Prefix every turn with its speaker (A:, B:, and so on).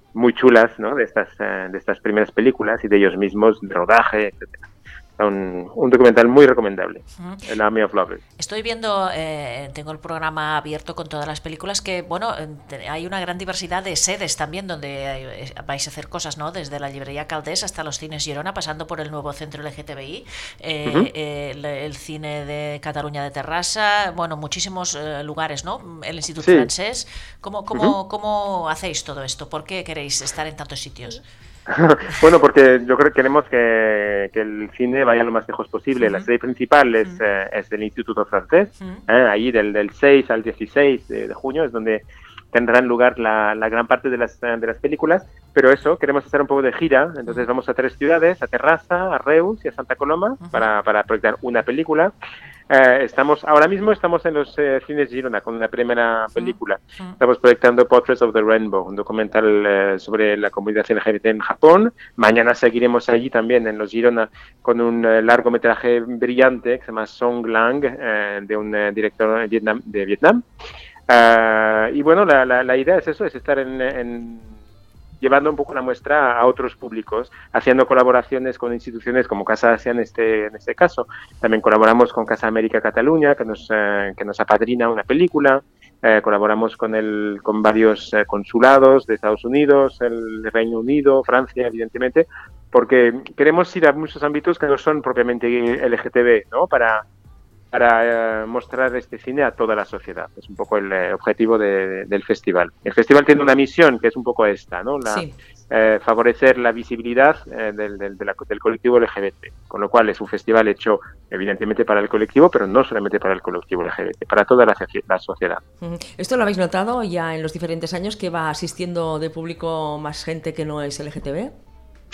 A: muy chulas ¿no? de, estas, de estas primeras películas y de ellos mismos, de rodaje, etcétera un, documental muy recomendable, El Army of Lovers.
B: Estoy viendo, eh, tengo el programa abierto con todas las películas que, bueno, hay una gran diversidad de sedes también donde eh, vais a hacer cosas, ¿no? Desde la librería Caldés hasta los cines Girona, pasando por el nuevo centro LGTBI, eh, el, cine de Cataluña de Terrassa, bueno, muchísimos lugares, ¿no? El Instituto Francés. ¿Cómo, cómo, ¿Cómo hacéis todo esto? ¿Por qué queréis estar en tantos sitios?
A: bueno, porque yo creo que queremos que, el cine vaya lo más lejos posible. La serie principal es, eh, es del Instituto Francés, eh, ahí del, del 6 al 16 de, junio es donde tendrán lugar la, gran parte de las, de las películas, pero eso, queremos hacer un poco de gira, entonces vamos a tres ciudades, a Terraza, a Reus y a Santa Coloma, para, para proyectar una película. Eh, estamos ahora mismo estamos en los eh, cines Girona con una primera película. Estamos proyectando Portraits of the Rainbow, un documental eh, sobre la comunidad LGBT en Japón. Mañana seguiremos allí también en los Girona con un largometraje brillante que se llama Song Lang de un director de Vietnam. De Vietnam. y bueno, la, la, idea es eso, es estar en llevando un poco la muestra a otros públicos, haciendo colaboraciones con instituciones como Casa Asia en este, en este caso. También colaboramos con Casa América Cataluña, que nos, eh, que nos apadrina una película. Eh, colaboramos con, el, con varios eh, consulados de Estados Unidos, el Reino Unido, Francia, evidentemente, porque queremos ir a muchos ámbitos que no son propiamente LGTB, ¿no? Para, para eh, mostrar este cine a toda la sociedad. Es un poco el eh, objetivo del festival. El festival tiene una misión que es un poco esta, ¿no? La, eh, favorecer la visibilidad del, del, del, colectivo LGBT, con lo cual es un festival hecho evidentemente para el colectivo, pero no solamente para el colectivo LGBT, para toda la, la sociedad.
C: ¿Esto lo habéis notado ya en los diferentes años que va asistiendo de público más gente que no es LGTB?